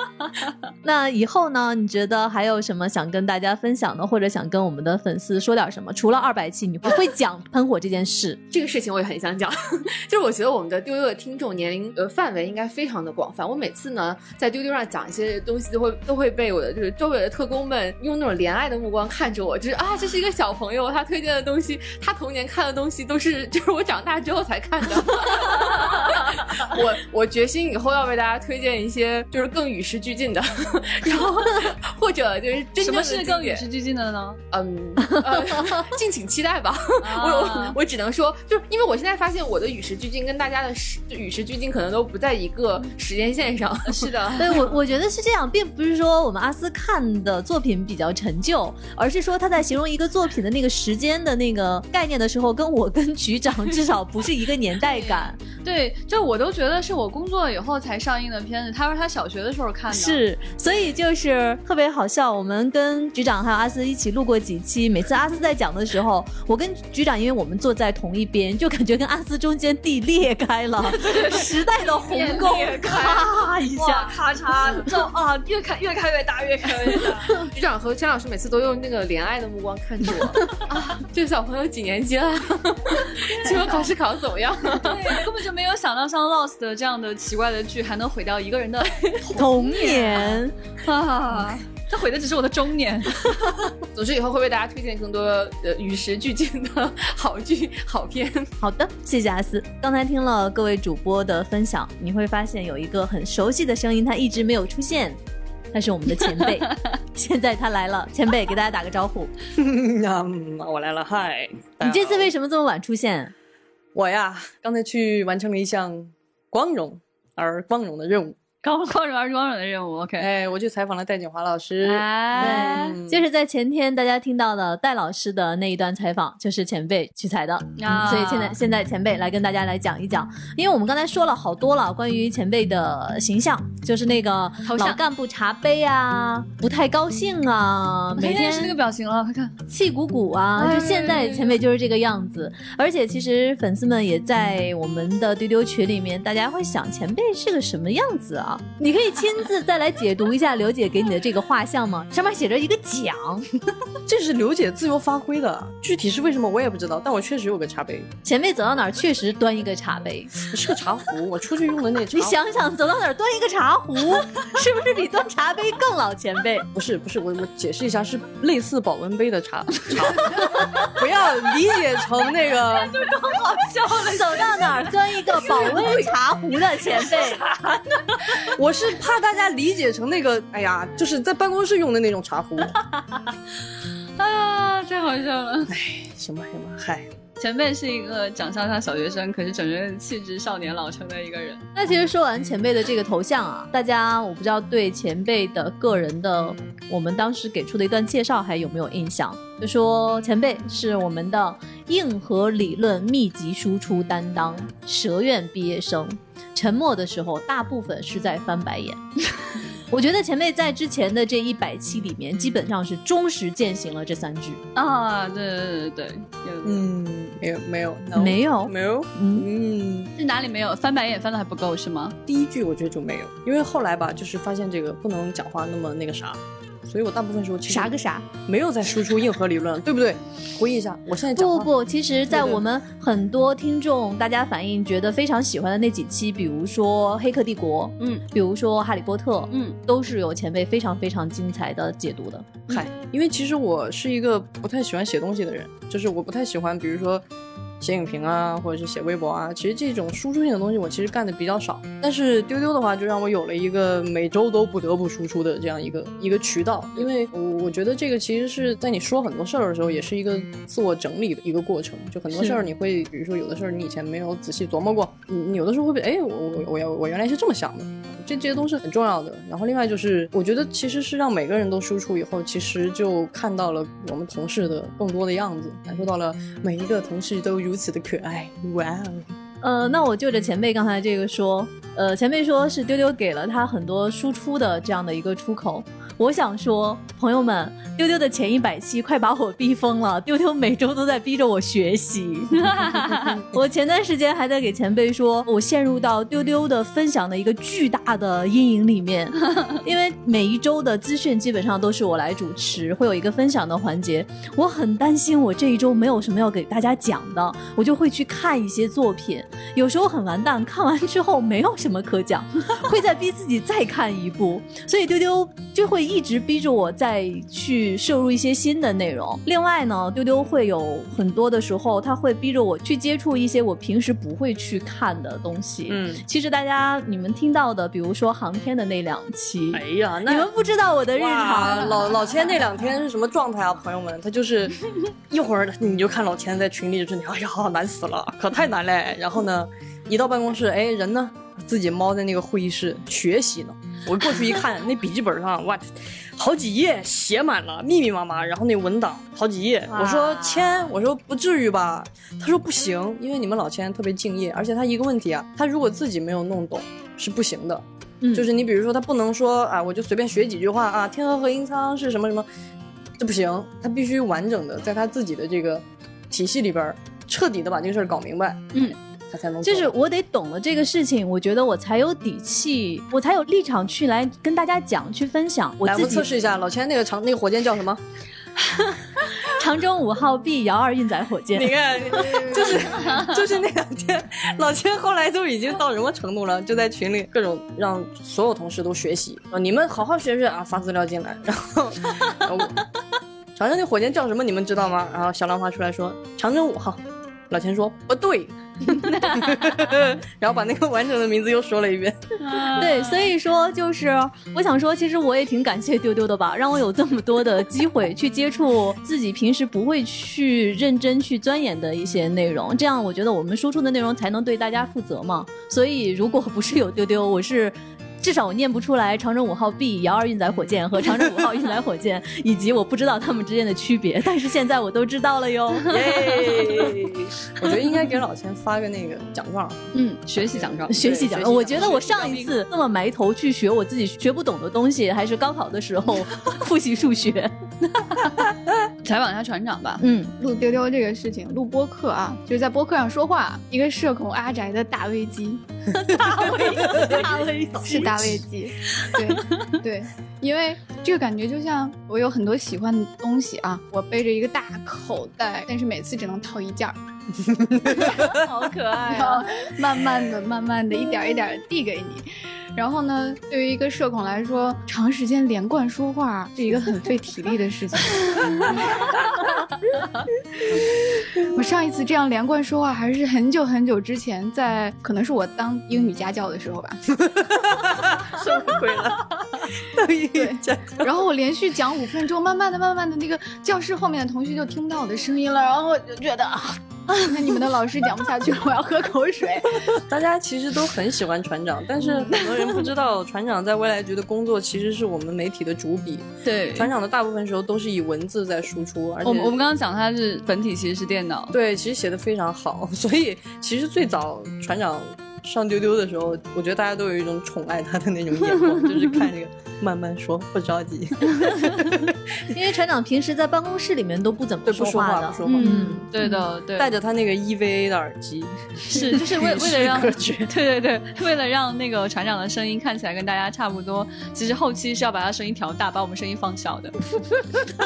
那以后呢？你你觉得还有什么想跟大家分享的，或者想跟我们的粉丝说点什么？除了二百期，你不会讲喷火这件事， 这个事情我也很想讲， 就是我觉得我们的丢丢的听众年龄呃范围应该非常的广泛。我每次呢在丢丢上讲一些东西，都会都会被我的就是周围的特工们用那种怜爱的目光看着我，就是啊，这是一个小朋友，他推荐的东西，他童年看的东西都是 就是我长大之后才看的。 我我决心以后要为大家推荐一些就是更与时俱进的， 然后或者就是真什正么的是经更与典时俱进的呢？嗯，呃 敬请期待吧。啊我我我只能说，就是因为我现在发现我的与时俱进跟大家的时就与时俱进可能都不在一个时间线上。是 的，对我，我觉得是这样，并不是说我们阿斯看的作品比较陈旧，而是说他在形容一个作品的那个时间的那个概念的时候，跟我跟局长至少不是一个年代感。对，就我都觉得是我工作以后才上映的片子，他说他小学的时候看的，是，所以就是特别好笑。我们跟局长还有阿斯一起录过几期，每次阿斯在讲的时候，我跟局长，因为我们坐在同一边，就感觉跟阿斯中间地裂开了， 时代的鸿 沟咔一下，咔嚓，这啊，越看越看越大，越看越大。 局长和钱老师每次都用那个怜爱的目光看着 我啊，这个小朋友几年级了？期末考试考得怎么样？ 对，根本就没有想到像《Lost》这样的奇怪的剧还能毁掉一个人的 童年。啊，他毁的只是我的中年。 总之以后会为大家推荐更多呃与时俱进的 好剧好片。好的，谢谢阿斯。刚才听了各位主播的分享，你会发现有一个很熟悉的声音，他一直没有出现，他是我们的前 辈，现在他来了。前辈，给大家打个招 呼。那、嗯、我来了，嗨！你这次为什么这么晚出现？我呀，刚才去完成了一项光荣而光荣的任 务。高光荣而光荣的任务，OK。哎，我去采访了戴锦华老师。哎，嗯啊就是在前天大家听到的戴老师的那一段采访，就是前辈取材的。啊所以现在现在前辈来跟大家来讲一讲，因为我们刚才说了好多了关于前辈的形象，就是那个头像老干部茶杯啊，不太高兴啊，每每天天是那个表情了，快看，哎气鼓鼓啊，就现在前辈就是这个样子。而且其实粉丝们也在我们的丢丢群里面，大家会想前辈是个什么样子啊？你可以亲自再来解读一下刘姐给你的这个画像吗？上面写着一个奖，这是刘姐自由发挥的，具体是为什么我也不知道，但我确实有个茶杯，前辈走到哪儿确实端一个茶杯， 是个茶壶，我出去用的那茶。你，想想走到哪儿端一个茶壶，是不是比端茶杯更 老前辈？ 不是不是，我我解释一下，是类似保温杯的茶茶， 不要理解成那个。 走到哪儿端一个保温茶壶的前辈， 我是怕大家理解成那个，哎呀，就是在办公室用的那种茶 壶。啊，太好笑了。行吧行吧，嗨，前辈是一个长相像小学生，可是整个人气质少年老成的一个人。那其实说完前辈的这个头像啊，大家我不知道对前辈的个人的我们当时给出的一段介绍还有没有印象？就说前辈是我们的硬核理论密集输出担当，蛇院毕业生，沉默的时候大部分是在翻白眼。 我觉得前辈在之前的这一百期里面，基本上是忠实践行了这三句。啊，对对对对对，有嗯，没有没有没有没有，嗯，嗯。是哪里没有翻白眼翻的还不够是吗？第一句我觉得就没有，因为后来吧，就是发现这个不能讲话那么那个啥，所以我大部分时候其实啥个啥？没有在输出硬核理论，对不对？回忆一下，我现在讲不话不不，其实，在对对我们很多听众大家反映觉得非常喜欢的那几期，比如说《黑客帝国》，嗯，比如说《哈利波特》，嗯，都是有前辈非常非常精彩的解读的。嗯嗨，因为其实我是一个不太喜欢写东西的人，就是我不太喜欢，比如说写影评啊，或者是写微博啊。其实这种输出性的东西，我其实干的比较少。但是丢丢的话，就让我有了一个每周都不得不输出的这样一个一个渠道。因为我我觉得这个其实是在你说很多事儿的时候，也是一个自我整理的一个过程。就很多是事儿，你会比如说有的事儿你以前没有仔细琢磨过，你你有的时候会被哎，我我我要我原来是这么想的。这这些都是很重要的。然后另外就是，我觉得其实是让每个人都输出以后，其实就看到了我们同事的更多的样子，感受到了每一个同事都如此的可爱。哇哦！呃，那我就着前辈刚才这个说，呃，前辈说是丢丢给了他很多输出的这样的一个出口。我想说，朋友们，丢丢的前一百期快把我逼疯了，丢丢每周都在逼着我学习。 我前段时间还在给前辈说，我陷入到丢丢的分享的一个巨大的阴影里面， 因为每一周的资讯基本上都是我来主持，会有一个分享的环节，我很担心我这一周没有什么要给大家讲的，我就会去看一些作品，有时候很完蛋，看完之后没有什么可讲， 会再逼自己再看一部，所以丢丢就会一直逼着我再去摄入一些新的内容。另外呢，丢丢会有很多的时候，他会逼着我去接触一些我平时不会去看的东西。嗯，其实大家你们听到的，比如说航天的那两期，哎呀，你们不知道我的日哇，常。老老千那两天是什么状态啊，朋友们？他就是一会儿你就看老千在群里就真的，哎呀，难死了，可太难嘞。然后呢，一到办公室，哎，人呢自己猫在那个会议室学习呢。我过去一看，那笔记本上哇，好几页写满了，密密麻麻，然后那文档好几页。我说千，我说不至于吧？他说不行，因为你们老千特别敬业，而且他一个问题啊，他如果自己没有弄懂是不行的。嗯嗯就是你比如说，他不能说啊，我就随便学几句话啊，天河和音舱是什么什么，这不行，他必须完整的在他自己的这个体系里边儿彻底的把这个事儿搞明白，嗯，他才能做就是我得懂了这个事情，我觉得我才有底气，我才有立场去来跟大家讲、去分享我来，我自们己测试一下老千那个长那个火箭叫什么？ 长征五号 B 遥二运载火箭。你看， 就是 就是那两天，老千后来都已经到什么程度了？就在群里各种让所有同事都学习，说你们好好学学啊，发资料进来。然后，然后我长征那火箭叫什么？你们知道吗？然后小浪花出来说长征五号，老千说不对， 然后把那个完整的名字又说了一遍。啊对，所以说就是我想说，其实我也挺感谢丢丢的吧，让我有这么多的机会去接触自己平时不会去认真去钻研的一些内容，这样我觉得我们输出的内容才能对大家负责嘛。所以如果不是有丢丢，我是。至少我念不出来长征五号 B 遥二运载火箭和长征五号运载火箭， 以及我不知道它们之间的区别，但是现在我都知道了哟。 耶！我觉得应该给老千发个那个奖状，嗯，学习奖状，学习对讲学习的，我讲觉得我上一次那么埋头去学我自己学不懂的东西，还是高考的 时候复习数学。采访一下船长吧。嗯，录丢丢这个事情，录播客啊，就是在播客上说话，一个社恐阿宅的大危机，大危是大危机，对对，因为这个感觉就像我有很多喜欢的东西啊，我背着一个大口袋，但是每次只能套一件儿， 好可爱啊然！啊后慢慢的、慢慢的、一点儿一点的递给你。然后呢，对于一个社恐来说，长时间连贯说话是一个很费体力的事情。 我上一次这样连贯说话还是很久很久之前，在可能是我当英语家教的时候吧。受不亏了。然后我连续讲五分钟，慢慢的、慢慢的，那个教室后面的同学就听到我的声音了，然后我就觉得啊， 那你们的老师讲不 下去了，我要喝口水。 大家其实都很喜欢船长，但是很多人不知道，船长在未来局的工作其实是我们媒体的主笔。对，船长的大部分时候都是以文字在输出，而且我们我们刚刚讲他是本体其实是电脑，对其实写的非常好， 所以其实最早船长上丢丢的时候，我觉得大家都有一种宠爱他的那种眼 光，就是看这个慢慢说，不着急，因为船长平时在办公室里面都不怎么对，不说话话，的不，说话。嗯，对的，对，戴着他那个 EVA 的耳机， 是就是为与为世了让隔绝 对对对，为了让那个船长的声音看起来跟大家差不多，其实后期是要把他声音调大，把我们声音放小的。